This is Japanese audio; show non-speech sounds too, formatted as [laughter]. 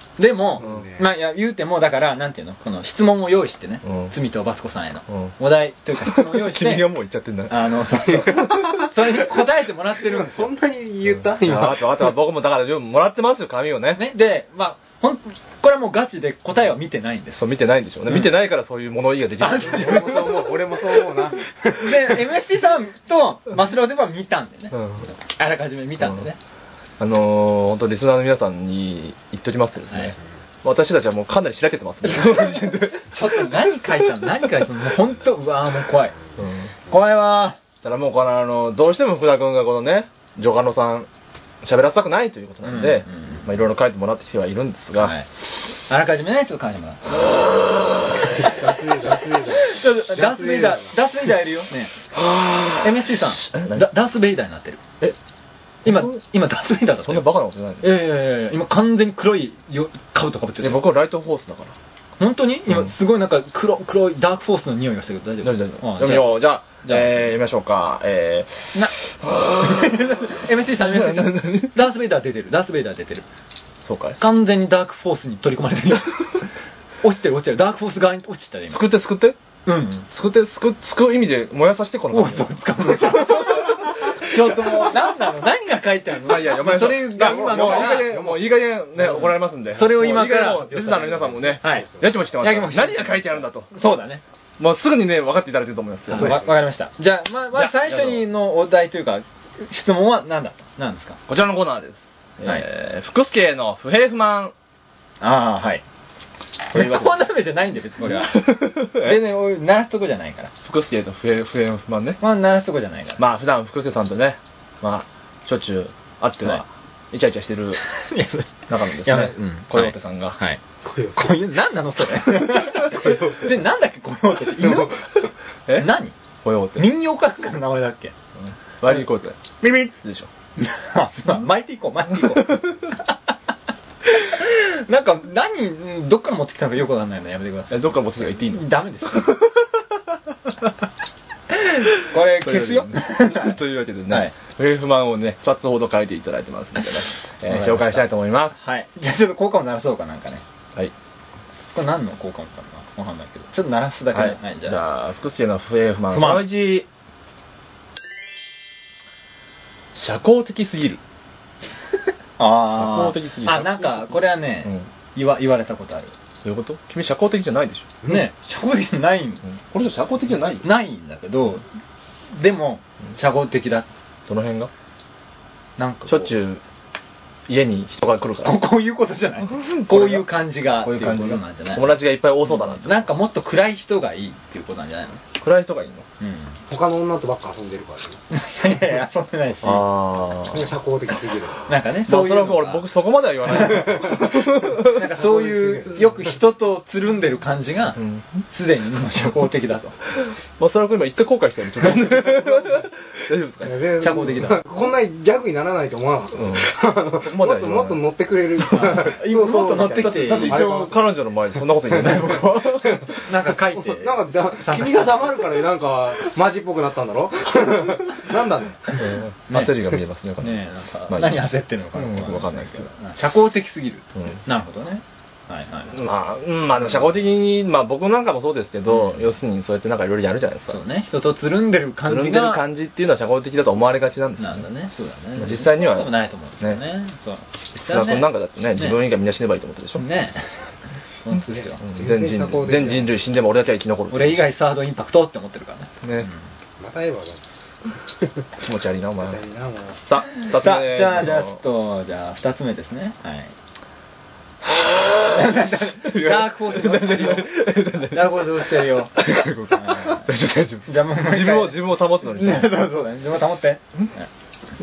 でも、うんまあいや言うても、だから、なんていうの、この質問を用意してね、うん罪とバツ子さんへの、うお題というか質問を用意して、君がもう言っちゃってんだ。 [laughs] あの、そうそう。それに答えてもらってるんですよそ。んなに言ったああ [laughs] と、あと、僕もだから、もらってますよ、紙をね。ね、で、まあ、ほん、これはもうガチで答えは見てないんです。そう、見てないんでしょうね。うん見てないからそういう物言いができるんでしょうね。俺もそう思う俺もそう思うなで、MST さんとマスラオでは見たんでね。うんあらかじめ見たんでね。 [laughs] あのー、本当リスナーの皆さんに言っときますとですね、はい私たちはもうかなりしらけてますね。うちょっと何書いたの何書いたのもうほんと、うわーもう怖い。ん怖いわただもうこの、あの、どうしても福田君がこのね、ー。ジョガノさん、喋らせたくないということなんで、うんうんうんまあいろいろ書いてもらってきてはいるんですが、はい。あらかじめね、ちょっと書いてもらう。脱衣脱衣ダース・ベイダー、ダース・ベイダーいるよ。ね。MST さえん、何ダダース・ベイダーになってる。え、今、今、ダース・ベイダーだったそよんなバカなことじゃないいやいやいやいや、今完全に黒いよ兜かぶってでる。僕はライトホースだから。本当にうん今、すごいなんか黒、黒いダークフォースの匂いがしてるけど大丈大夫丈夫あ読みよう。じゃあ、じゃあえー、読みましょうか。えー、な、MST [laughs] さん、MST さん、ダース・ベイダー出てる、ダース・ベイダー出てる。そうかい。完全にダークフォースに取り込まれて [laughs] る。落ちてる、落ちてる。ダークフォース側に落ちてたね、すくってすくって今。うん。すくってすく、すくう意味で燃やさせて、このフォー感スじを使うの、ちょっと。ちょっともう、何なの何が書いてあるのまあいいや、読まないそれが今のもういいが加減、もういい加減ね、怒られますんで。それを今からもういい加減もうリスナーの皆さんもね、はいやきもきしてますかやきら。もきしてま何すが書いてあるんだと。そうだね。もうすぐにね、分かっていただけると思いますよ。わわかりました。じゃあ、まあ、まあ、じゃあ最初にのお題というか、質問は何だ何ですかこちらのコーナーです。はいえー、福助への不平不満。ああ、はい。というわけでコーナー名じゃないんだよ、別にこれは。 [laughs] えでね、おい鳴らすとこじゃないから。福助への不平不平不満ね。まあ、鳴らすとこじゃないから。まあ、普段福助さんとね、まあ、しょっちゅう会ってはは、イチャイチャし [laughs] てるいや中野ですやばいねうん。小手さんが。はい。これをこういう、なんなのそれ。で、なんだっけ、この音って。犬え何小用手。民謡かなんかの名前だっけ悪い小手。ビビッでしょ。 [laughs] あ、すまん。巻いていこう、巻いていこ [laughs] う。なんか、何、うんどっから持ってきたのかよくわかんないのでやめてくださえい。どっから持ってきたか言っていいのダメ [laughs] です。これ消すよ。 [laughs] というわけではねい、不平不満をね、2つほど書いていただいてますんでね、えー [laughs] わかりました紹介したいと思います。はい。じゃあちょっと効果音鳴らそうかなんかね。はい。これ何の効果音かなわかんないけど。ちょっと鳴らすだけはで。いはい、じじゃあ。ゃあ、福祉への不平不満、不そ満の1、社交的すぎる。あ社交的すぎるあ、なんか、これはね、うん言わ、言われたことある。どういうこと君社交的じゃないでしょ。ね、社交的じゃないん、うんこの人社交的じゃないよ。ないんだけど、でも、社交的だ。どの辺がなんかこう。しょっちゅう、家に人が来るから。ここういうことじゃないこういう感じがこういう感じってがことなんじゃない友達がいっぱい多そうだなって。なんかもっと暗い人がいいっていうことなんじゃないの暗い人がいいのうん他の女とばっか遊んでるからね。いやいや遊んでないしなあこれが社交的すぎる。んかねそそうういそうれのはが俺僕そこまでは言 [laughs] わない。なんかそういうよく人とつるんでる感じがうんすでにもう社交的だとまあ、それは今言って後悔して [laughs] る。ちょっと大丈夫ですかいやね。全然社交的だこんなギャグにならないと思わなかった。うんそこまで [laughs] もは言わっともなっとい乗ってくれる。今もっと乗ってきてだって一応彼女の前でそんなこと言えない [laughs] 僕は。なんか書いて [laughs] なんかだ参加君したが黙るからなんかマジっぽくなったんだろ [laughs] なんだねうん焦りが見えますね。ねえなんかまあいい何焦ってるのかうんよくわかんないですけど社交的すぎるうんなるほどねはいはいまあ、うんまあでも社交的に、まあ僕なんかもそうですけど、うん要するにそうやってなんかいろいろやるじゃないですかそ。うね人とつるんでるつ感るじんでがる感じっていうのは社交的だと思われがちなんですよなんだね。そうだね。実際にはそうでもないと思うんですよね。そう。実福田君なんかだってね、自分以外みんな死ねばいいと思ったでしょ。ね。本当ですよ。うん全全然人社交類的じゃ全ない人類死んでも俺だけは生き残る。俺以外サードインパクトって思ってるからね。ね、またエヴァだ気持ち悪いな、お前ま。たいいなもうさあ、二つさ目あ、じゃあ、じゃあ、ちょっと、じゃあ、二つ目ですね。はい。ダークフォースに落ちてるよ。ダークフォースに落ちてるよ。大丈夫大丈夫じゃあもう一回自分を自分を保つのにね [laughs] そうそうだね。自分は保って。